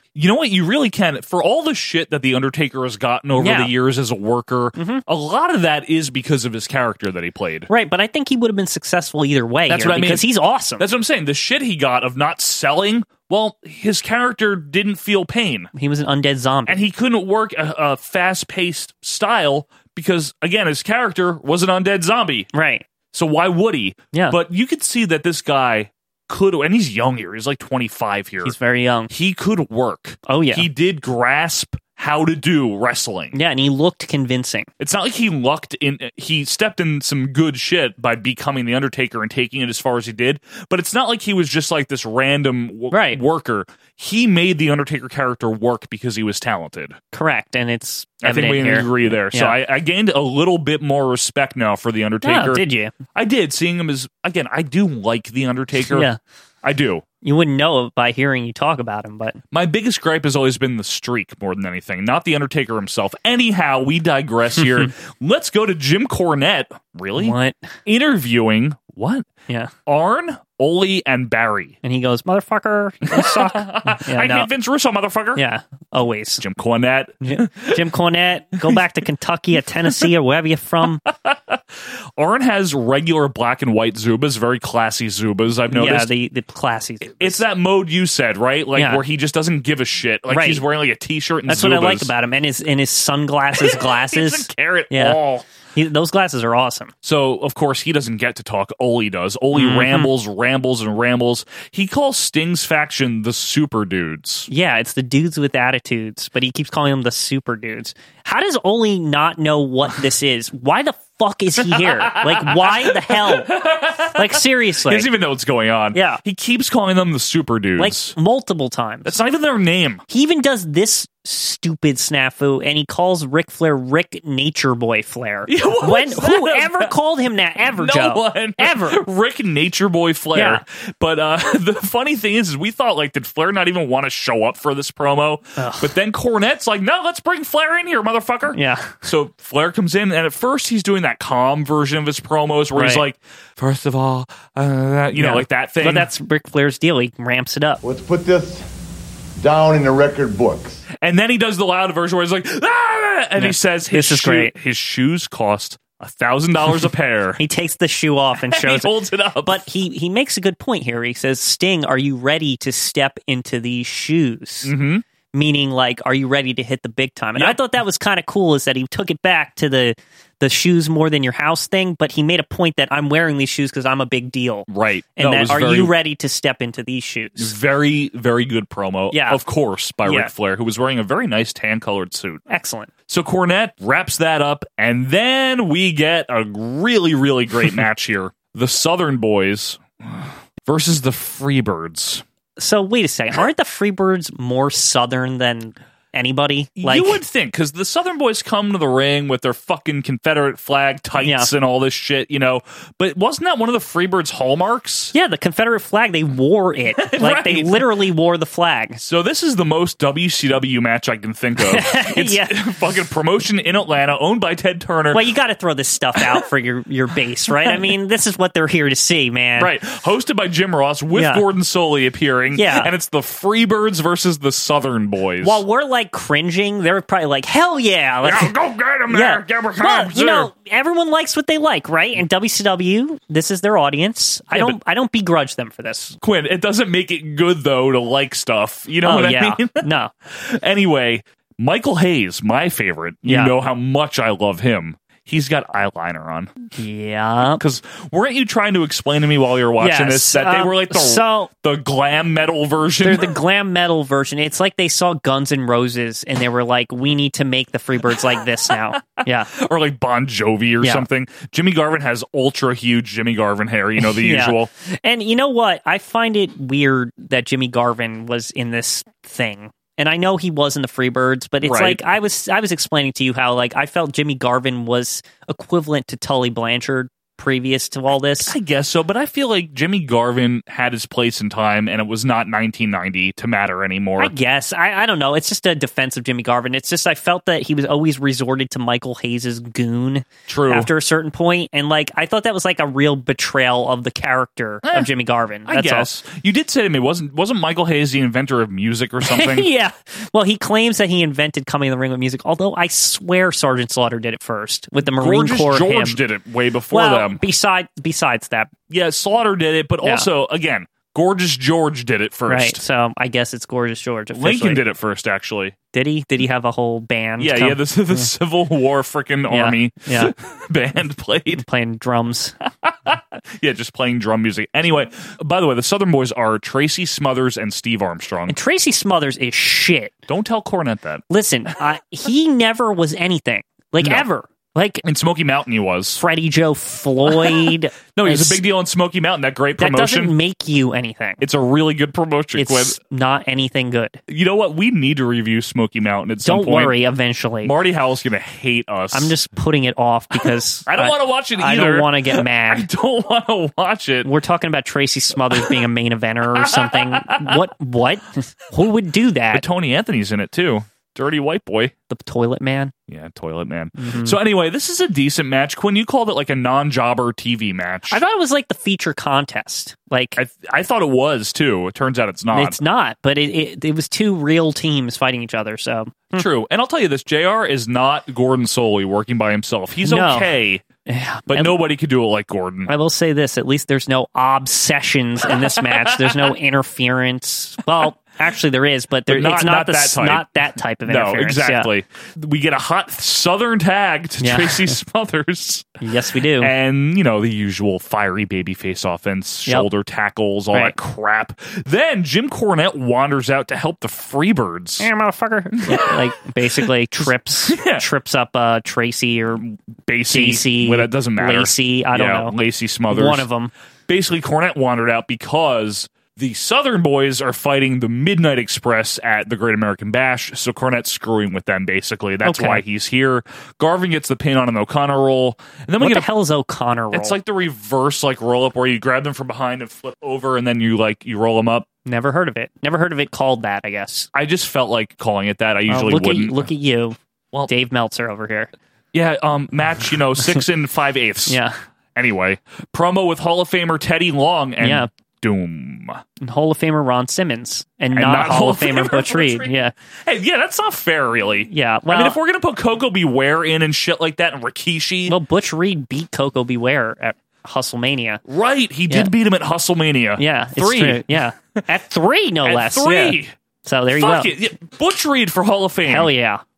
you know what? You really can. For all the shit that The Undertaker has gotten over Yeah. Mm-hmm. the years as a worker, a lot of that is because of his character that he played. Right, but I think he would have been successful either way. That's here what I mean. Because he's awesome. That's what I'm saying. The shit he got of not selling, well, his character didn't feel pain. He was an undead zombie. And he couldn't work a, a fast paced style because, again, his character was an undead zombie. Right. So why would he? Yeah. But you could see that this guy could, and he's young here. He's like 25 here. He's very young. He could work. Oh, yeah. He did grasp how to do wrestling. Yeah, and he looked convincing. It's not like he lucked in, he stepped in some good shit by becoming The Undertaker and taking it as far as he did, but it's not like he was just like this random w- worker. He made The Undertaker character work because he was talented. Correct, and it's I think evident we here. agree there. So Yeah. I, I gained a little bit more respect now for the Undertaker. Oh, did you? I did. Seeing him as again, I do like the Undertaker. Yeah. I do. You wouldn't know it by hearing you talk about him, but My biggest gripe has always been the streak more than anything, not the Undertaker himself. Anyhow, we digress here. Let's go to Jim Cornette. Really? What? Interviewing what? Yeah. Arn, Ole, and Barry. And he goes, motherfucker, you suck. Yeah, I no. hate Vince Russo, motherfucker. Yeah, always. Jim Cornette. Jim, Cornette, go back to Kentucky or Tennessee or wherever you're from. Arn has regular black and white Zubas, very classy Zubas. I've noticed. Yeah, the, the classy. It's that mode you said, right? Like Yeah. where he just doesn't give a shit. Like Right. he's wearing like a t-shirt and That's what I Zubas. like about him. And his and his sunglasses, glasses. He's a carrot yeah. all. He, those glasses are awesome. So of course he doesn't get to talk. Ole does. Ole Mhm. rambles, rambles, and rambles. He calls Sting's faction the Super Dudes. Yeah, it's the dudes with attitudes, but he keeps calling them the super dudes. How does Oli not know what this is? Why the fuck is he here? Like, why the hell? Like, seriously. He doesn't even know what's going on. Yeah. He keeps calling them the Super Dudes. Like, multiple times. That's not even their name. He even does this stupid snafu, and he calls Ric Flair Rick Nature Boy Flair. Yeah, what when was that whoever called him that ever, no Joe, one ever. Rick Nature Boy Flair. But uh, the funny thing is, is we thought like, did Flair not even want to show up for this promo? But then Cornette's like, no, let's bring Flair in here, motherfucker. Yeah. So Flair comes in, and at first he's doing that calm version of his promos where he's Right. like, first of all, uh, you Yeah. know, like that thing. But that's Ric Flair's deal. He ramps it up. Let's put this down in the record books. and then he does the loud version where he's like, "Ah!" and Yeah. he says, his This is shoe- great. His shoes cost a thousand dollars a pair. He takes the shoe off and He shows holds it up. But he he makes a good point here. He says, "Sting, are you ready to step into these shoes?" Mm-hmm. Meaning, like, are you ready to hit the big time? And I thought that was kind of cool. Is that he took it back to the the shoes more than your house thing, but he made a point that I'm wearing these shoes because I'm a big deal. Right. And No, it that was are very- you ready to step into these shoes? Very, very good promo. Yeah. Of course, by Yeah. Ric Flair, who was wearing a very nice tan colored suit. Excellent. So Cornette wraps that up, and then we get a really, really great match here. The Southern Boys versus the Freebirds. So wait a second. Aren't the Freebirds more southern than anybody? Like you would think, because the Southern Boys come to the ring with their fucking Confederate flag tights Yeah. and all this shit, you know. But wasn't that one of the Freebirds' hallmarks? Yeah, the Confederate flag, they wore it. Like they Right. literally wore the flag. So this is the most WCW match I can think of. It's Yeah. fucking promotion in Atlanta, owned by Ted Turner. Well, you got to throw this stuff out for your your base, right? I mean, this is what they're here to see, man. Right, hosted by Jim Ross with Yeah. Gordon Soley appearing. Yeah. and it's the Freebirds versus the Southern Boys. While we're like cringing, they're probably like, "Hell yeah!" Like, Yeah, go get 'em there. Give 'em well, some you know, everyone likes what they like, right? And WCW, this is their audience. I Yeah, don't, I don't begrudge them for this. Quinn, it doesn't make it good though to like stuff. You know Oh, what I yeah. mean? no. Anyway, Michael Hayes, my favorite. You Yeah. know how much I love him. He's got eyeliner on. Yeah. Because weren't you trying to explain to me while you were watching Yes, this that they um, were like the so- the glam metal version? They're the glam metal version. It's like they saw Guns N' Roses and they were like, "We need to make the Freebirds like this now." Yeah. or like Bon Jovi or Yeah. something. Jimmy Garvin has ultra huge Jimmy Garvin hair, you know, the Yeah. usual. And you know what? I find it weird that Jimmy Garvin was in this thing. And I know he was in the Freebirds, but it's Right. like I was I was explaining to you how like I felt Jimmy Garvin was equivalent to Tully Blanchard previous to all this. I guess so, but I feel like Jimmy Garvin had his place in time and it was not 1990 to matter anymore. I guess. I, I don't know. It's just a defense of Jimmy Garvin. It's just I felt that he was always resorted to Michael Hayes's goon True. after a certain point, And like I thought that was like a real betrayal of the character Eh, of Jimmy Garvin. I That's all. guess you did say to me wasn't wasn't Michael Hayes the inventor of music or something? yeah. Well, he claims that he invented coming in the ring with music, although I swear Sergeant Slaughter did it first with the Marine Gorgeous Corps. George hymn. did it way before well, them. Beside, besides that, Yeah, Slaughter did it, but Yeah. also again, Gorgeous George did it first. Right. So I guess it's Gorgeous George. Officially. Lincoln did it first, actually. Did he? Did he have a whole band? Yeah, come- yeah. This is the Civil War freaking Yeah, army yeah. band played playing drums. yeah, just playing drum music. Anyway, by the way, the Southern Boys are Tracy Smothers and Steve Armstrong. And Tracy Smothers is shit. Don't tell Cornette that. Listen, uh, he never was anything like No. ever. Like in Smoky Mountain, he was Freddie Joe Floyd. no, he was is- a big deal in Smoky Mountain. That great That promotion. doesn't make you anything. it's a really good promotion. It's Quinn. not anything good. You know what? We need to review Smoky Mountain at some Don't point. worry. Eventually, Marty Howell's going to hate us. I'm just putting it off because I don't want to watch it either. I don't want to get mad. I don't want to watch it. We're talking about Tracy Smothers being a main eventer or something. What? What? Who would But do that? Tony Anthony's in it too. Dirty white boy. The toilet man. Yeah, toilet man. Mm-hmm. So anyway, this is a decent match. Quinn, you called it like a non-jobber TV match. I thought it was like the feature contest. Like I, I thought it was too. It turns out it's not. it's not, but it, it it was two real teams fighting each other. So True. And I'll tell you this, JR is not Gordon solely working by himself. He's No. okay. But And- nobody could do it like Gordon. I will say this: at least there's no obsessions in this match. There's no interference. Well, actually, there is, but, there, But not- it's not, not the, that s- type. not that type of No, interference. yeah. exactly. We get a hot Southern tag to Yeah. Tracy Smothers. Yes, we do. And, you know, the usual fiery babyface offense, Yep. shoulder tackles, all Right. that crap. Then Jim Cornette wanders out to help the Freebirds. Hey, motherfucker! Yeah, like basically trips trips up uh, Tracy or Basie. Basie, Well, that doesn't matter. Lacey, I don't Yeah, know. Lacey Smothers. One of them. Basically, Cornette wandered out because the Southern Boys are fighting the Midnight Express at the Great American Bash. So Cornette's screwing with them, basically. That's Okay. why he's here. Garvin gets the pin on an O'Connor roll. And then we What get the a hell is O'Connor? Roll? It's like the reverse like roll up where you grab them from behind and flip over and then you like you roll them up. never heard of it. Never heard of it called that. I guess. I just felt like calling it that. I usually Oh, look wouldn't. At, look at you, Dave Meltzer over here. yeah, um match, you know, 6 and 5 eighths. Yeah. Anyway, promo with Hall of Famer Teddy Long and Yeah. Doom. And Hall of Famer Ron Simmons and, not, Hall of Famer Butch Reed. Yeah. Hey, yeah, that's not fair, really. Yeah. Well, I mean, if we're gonna put Coco Beware in and shit like that, and Rikishi, well, Butch Reed beat Coco Beware at Hustlemania. right? He did Yeah. beat him at Hustlemania. Yeah. it's three. true. Yeah. At three, no At less. three. Yeah. So there you Fuck go. it. Yeah, Butch Reed for Hall of Fame. Hell yeah.